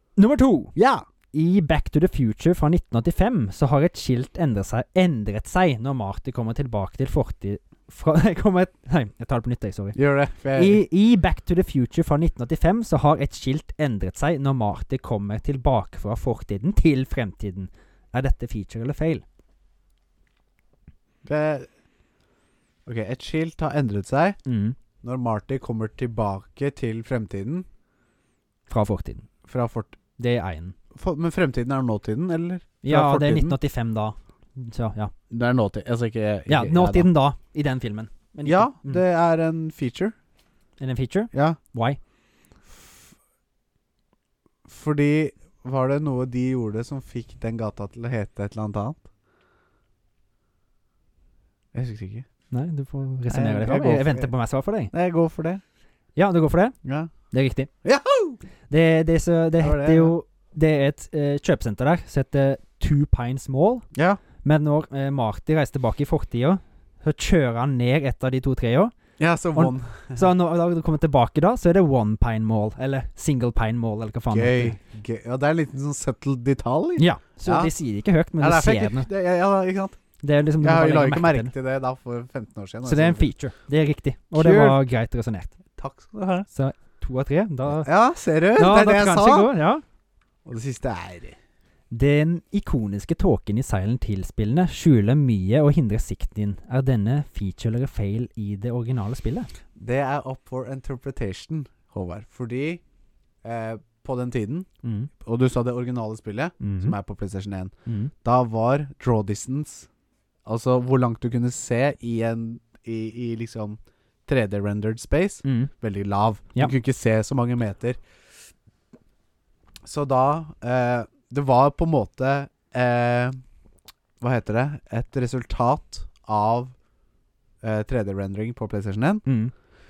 Nummer to. Ja! I Back to the Future fra 1985 så har et skilt endret seg, endret seg når Marty kommer tilbake til forti- fra, jeg kommer et, Nei, jeg tar det på nytt, jeg. Sorry. Gjør det. For jeg, I, I Back to the Future fra 1985 så har et skilt endret seg når Marty kommer tilbake fra fortiden til fremtiden. Er dette feature eller fail? det Ok, et skilt har endret seg når Marty kommer tilbake til fremtiden Fra fortiden. fra fort... Det er én. for- Men fremtiden er nåtiden, eller? Ja, det er 1985 fortiden? da. Så, ja. Det er nåtid. Altså ikke, ikke ja, nåtiden da, i den filmen. Men Ja, ikke- mm. det er en feature. Er det en feature? Ja. Why? F- Fordi Var det noe de gjorde som fikk den gata til å hete et eller annet annet? Jeg husker ikke. Nei, du får resonnere Nei, det fram. jeg går Jeg, jeg for- venter på meg svar for deg. Nei, jeg går for det. Ja, du går for det? Ja. Det er riktig. Yahoo! Det, det, så, det Det var heter det, ja. jo Det er et eh, kjøpesenter der som heter Two Pines Mall. Ja. Men når eh, Marty reiser tilbake i fortida, så kjører han ned et av de to trærne. ja, så Og- one. Så når han kommer tilbake da, så er det One Pine Mall. Eller Single Pine Mall, eller hva faen. det Gøy. heter. Gøy. Ja, det er en liten sånn subtle detalj. Ja, så Ja. de sier det ikke høyt, men ja, du derfor ser jeg det. ikke, det, ja, ja, ikke sant? Det er liksom, du må Jeg har bare jeg la ikke legge merke til merke til det da for 15 år siden. det. Så det er en Altså, feature. Det er riktig. Og det Kult. var greit resonnert. Takk skal du ha. Så to av tre, da Ja, ser du? Ja, det da er det jeg kan sa. det gå, ja. Og det siste er Den ikoniske tåken i Silent Hill-spillene skjuler mye og hindrer sikten din. Er denne feature eller fail i det originale spillet? Det er up for interpretation, Håvard. Fordi eh, på den tiden, Mm. og du sa det originale spillet, Mhm. som er på PlayStation 1, Mm. da var draw distance Altså hvor langt du kunne se i en I, i liksom 3D-rendered space, Mm. veldig lav. Ja. Du kunne ikke se så mange meter. Så da eh, Det var på en måte eh, Hva heter det? Et resultat av eh, 3D-rendering på PlayStation 1. Mm.